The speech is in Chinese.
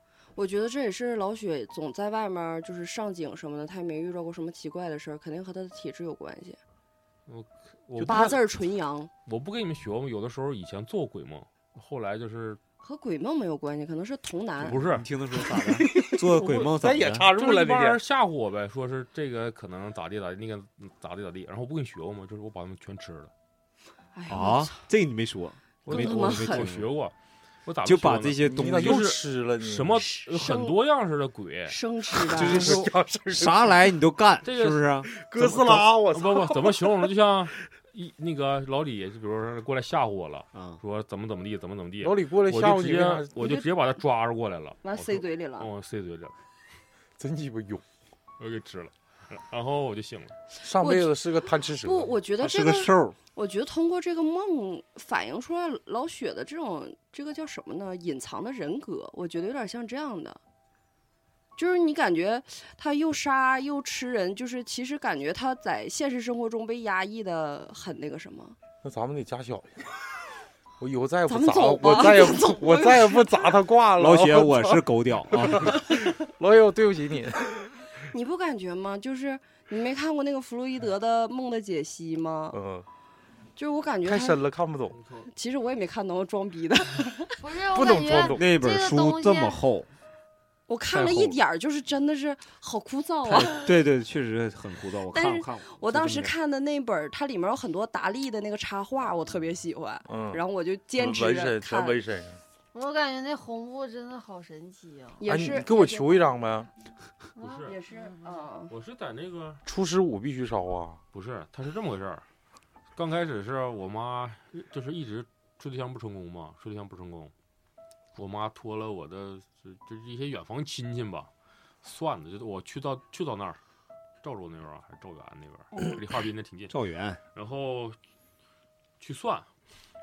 我觉得这也是老雪总在外面就是上井什么的，她也没遇到过什么奇怪的事儿，肯定和她的体质有关系。我不八字儿纯阳，我不跟你们学吗？有的时候以前做过鬼梦，后来就是和鬼梦没有关系，可能是童啊男。不是你听他说咋 的？做鬼梦咋咱也的？插就入是了一那帮天人，吓唬我呗，说是这个可能咋地咋地，那个咋地咋地，然后我不跟你学过吗？就是我把他们全吃了，哎呀，我啊操，这个你没说，我没更他我妈没我狠学过，我咋就不学把呢这些你东咋西又是吃了你？什么有生很多样式的鬼，生吃的，就是这样式儿啥来你都干，这个是不是啊？哥斯拉，我不操！不怎么形容呢？就像一那个老李，就比如说过来吓唬我了，啊，说怎么怎么地，怎么怎么地，老李过来啊我吓就唬直你为啥，接我就直接把他抓着过来了，完我塞说，嘴里了。嗯，塞嘴里了，真鸡巴勇！我给吃了，然后我就醒了。上辈子是个贪吃蛇，不，我觉得他是这个个，兽儿， 我觉得通过这个梦反映出来老雪的这种这个叫什么呢？隐藏的人格，我觉得有点像这样的，就是你感觉他又杀又吃人，就是其实感觉他在现实生活中被压抑的很那个什么。那咱们得加小心。 我以后再也不咱们砸，走吧我再也咱走吧不，我再也不砸他挂了。老 雪，我操是狗屌 啊！老雪，我对不起你。你不感觉吗？就是你没看过那个弗洛伊德的《梦的解析》吗？嗯，就是我感觉太他深了，看不懂，其实我也没看懂，我装逼的。 不是不我感懂装觉懂。那本书这么厚，我看了一点儿，就是真的是好枯燥啊！太对对，确实很枯燥。我但看是我看过，我当时就这么看的那本儿，它里面有很多达利的那个插画，我特别喜欢，嗯，呃然后我就坚持纹着身全看。纹身上。我感觉那红布真的好神奇啊！也哎，是、你给我求一张呗。不啊是也是，嗯，我是在那个初十五必须烧啊！不是，他是这么个事儿。刚开始是我妈，就是一直处对象不成功嘛，处对象不成功，我妈托了我的就就是一些远房亲戚吧，算的，就是我去到去到那儿，赵州那边儿还是赵源那边儿，离哈尔滨那挺近，赵源然后去算，